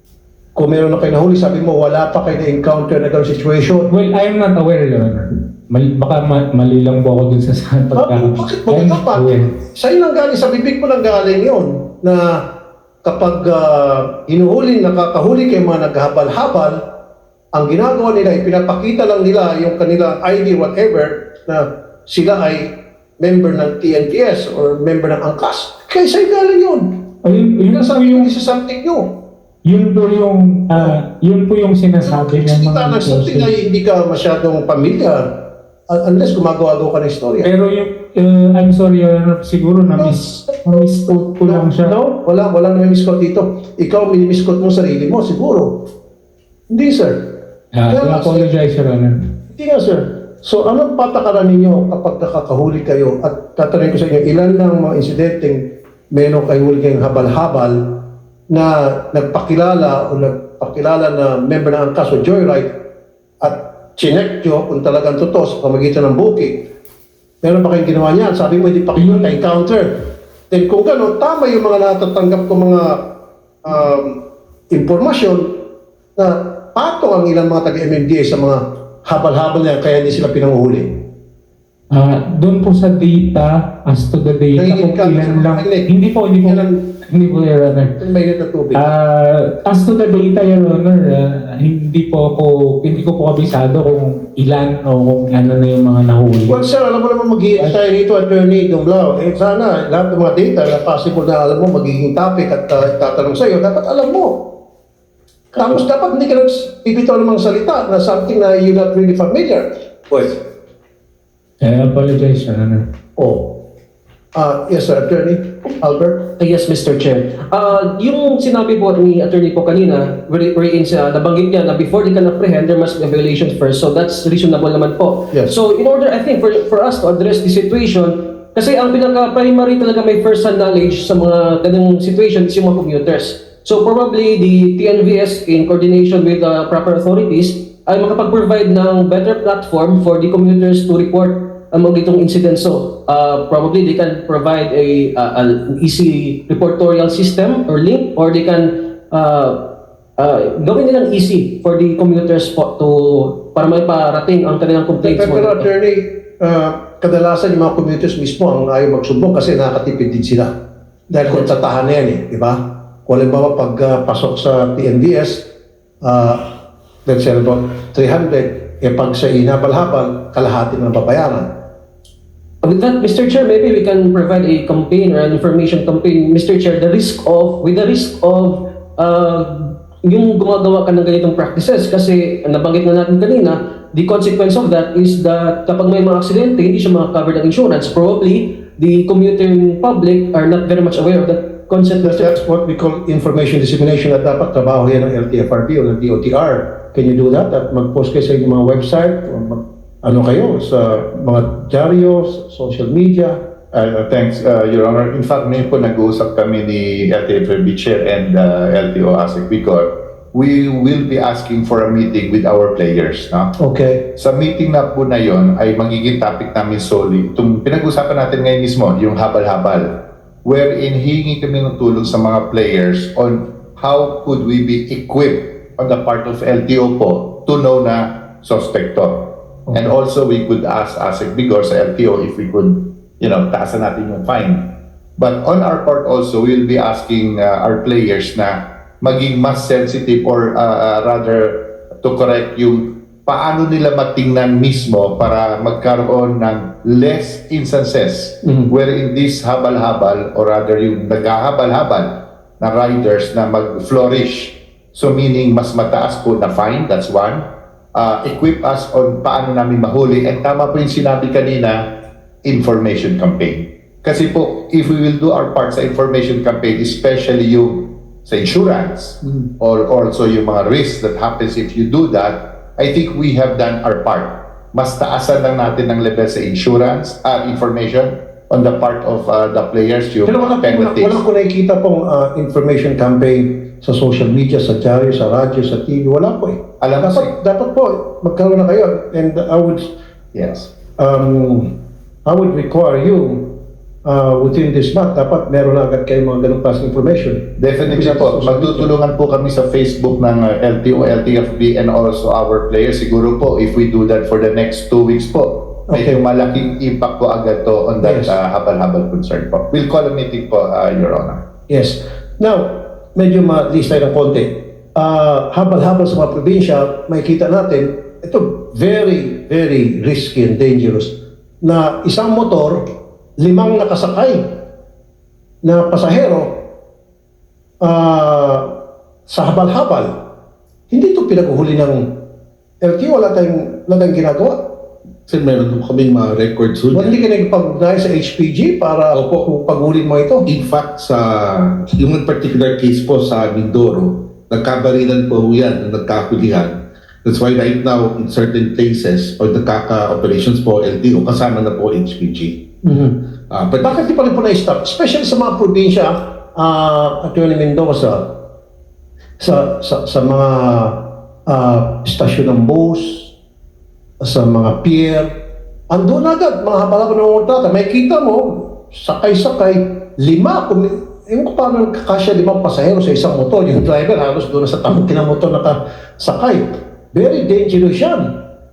Kung meron na kayo nahuli, sabi mo, wala pa kayo na-encounter na gano'ng situation. Well, I am not aware, Your Honor. Mali, baka ma- mali lang po ako dun sa sa pagka... Ah, bakit mo I'm dapat? aware. Sa'yo galing, sa bibig mo nang galing yun, na kapag uh, hinuhuli, nakakahuli kayo mga naghabal-habal, ang ginagawa nila, ipinapakita lang nila yung kanilang ID, whatever, na sila ay member ng TNTS or member ng ANCAS. Kaya sa'yo galing yun. Ayun, yun, po sabi yung, isa something nyo. yun po yung, ah, yun po yung sinasabi ng mga... Kita ng something na hindi ka masyadong pamilyar uh, unless gumagawa-gawa ka ng istorya. Pero yung, uh, I'm sorry, Honor, siguro na miss, miss-quote ko lang siya. No, wala, wala na misquote dito. Ikaw, minimiskot mo sarili mo, siguro. Hindi, sir. Ah, I Kaya nga, apologize, Your Honor. Hindi nga, sir. So, anong patakaran ninyo kapag nakakahuli kayo? At tatanungin ko sa inyo, ilan ng mga insidenteng meron kayo huli kayong habal-habal na nagpakilala o nagpakilala na member ng angkas o joyride at chinek nyo kung talagang totoo sa pamagitan ng booking. Meron pa kayong ginawa niyan? Sabi mo, hindi pa kayo na-encounter. Then kung gano'n, tama yung mga natatanggap ko mga um, impormasyon na patong ang ilang mga taga-MMDA sa mga habal-habal na yan, kaya hindi sila pinanguhuli. Ah, doon po sa data, as to the data, Nangingin kung ka, ilan lang. Nangingin. Hindi po, hindi po. Ang- Hindi po, Your Honor. May na tubig. Ah, as to the data, Your Honor, ah, hindi po ako, hindi ko po kabisado kung ilan o kung ano na yung mga nahuli. well, sir, alam mo naman mag-iit tayo rito at Attorney Dumblao. Eh, sana lahat ng mga data na possible na alam mo magiging topic at uh, tatanong sa'yo, dapat alam mo. Tapos dapat hindi ka nagbibitaw ng mga salita na something na you're not really familiar with. I apologize, Your Honor. Oh. Ah, yes, sir, Attorney Albert. Uh, Yes, Mr. Chair. Uh, yung sinabi po ni attorney po kanina, where- wherein siya, nabanggit niya na before they can apprehend, there must be a violation first. So that's reasonable naman po. Yes. So in order, I think, for, for us to address the situation, kasi ang pinaka-primary talaga may first-hand knowledge sa mga ganung situation is yung mga commuters. So probably the TNVS in coordination with the proper authorities ay makapag-provide ng better platform for the commuters to report ang mga itong incidents. So uh, probably they can provide a, a- an easy reportorial system or link or they can uh, uh, gawin nilang easy for the commuters po to para may parating ang kanilang complaints. Pero, pero mo. attorney, ah, kadalasan yung mga commuters mismo ang ayaw magsumbong kasi nakakatipid din sila. Dahil kung tatahan na yan eh, di ba? Kung halimbawa pag ah, pasok sa TNVS, uh, let's say about 300, eh pag sa inabal-habal, kalahati ng babayaran. With that, Mr. Chair, maybe we can provide a campaign or an information campaign, Mr. Chair, the risk of, with the risk of uh, yung gumagawa ka ng ganitong practices kasi nabanggit na natin kanina, the consequence of that is that kapag may mga aksidente, hindi siya makakover ng insurance. Probably, the commuting public are not very much aware of that concept, That's, that's what we call information dissemination at dapat trabaho yan ng LTFRB o ng DOTR. Can you do that? At mag-post kayo sa inyong mga website, o mag, ano kayo, sa mga dyaryo, social media. Uh, thanks, uh, Your Honor. In fact, ngayon po nag-uusap kami ni LTFRB Chair and uh, LTO ASIC Bicol. We will be asking for a meeting with our players. No? Okay. Sa meeting na po na yon ay magiging topic namin solely. Itong pinag-usapan natin ngayon mismo, yung habal-habal. Wherein hihingi kami ng tulong sa mga players on how could we be equipped on the part of LTO po to know na suspect to. And also we could ask ASIC Bigor sa LTO if we could, you know, taasan natin yung fine. But on our part also, we'll be asking uh, our players na maging mas sensitive or uh, uh, rather to correct yung paano nila matingnan mismo para magkaroon ng less instances wherein this habal-habal or rather yung naghahabal-habal na riders na mag-flourish. So meaning mas mataas po na fine, that's one. Uh, equip us on paano namin mahuli. And tama po yung sinabi kanina, information campaign. Kasi po, if we will do our part sa information campaign, especially yung sa insurance or also yung mga risks that happens if you do that, I think we have done our part. Mas taasan lang natin ng level sa insurance, uh, information on the part of uh, the players, yung Pero wala, wala, penalties. wala ko nakikita pong ah, information campaign sa social media, sa dyaryo, sa radyo, sa TV. Wala po eh. Alam dapat, dapat po, magkaroon na kayo. And I would, Yes. um, I would require you uh, within this month, dapat meron na agad kayo mga ganong klaseng information. Definitely po. Magtutulungan po kami sa Facebook ng uh, LTO, LTFB, and also our players. Siguro po, if we do that for the next two weeks po, medyo Okay. malaking impact po agad to on that Yes. uh, habal-habal concern po. We'll call a meeting po, uh, Your Honor. Yes. Now, medyo ma-list tayo ng konti. Ah, habal-habal sa mga probinsya, makikita natin, ito very, very risky and dangerous na isang motor, limang nakasakay na pasahero ah, sa habal-habal. Hindi ito pinaguhuli ng LTO, wala tayong, wala tayong ginagawa. Kasi meron kaming mga records Wala hindi ka nagpag sa HPG para Opo. paghuli mo ito. In fact, sa yung particular case po sa Mindoro, nagkabarilan po yan, nagkakulihan. That's why right now, in certain places, pag nagkaka-operations po LTO, kasama na po HPG. Ah, but Bakit di pa rin po na-stop? Especially sa mga probinsya, uh, Attorney Mendoza, sa, sa, sa mga ah, stasyon ng bus, sa mga pier, andun agad, mga habalaban ng kontrata. May kita mo, sakay-sakay, lima, kung, yung kung paano kakasya limang pasahero sa isang motor, yung driver halos doon sa tangke ng motor nakasakay. Very dangerous yan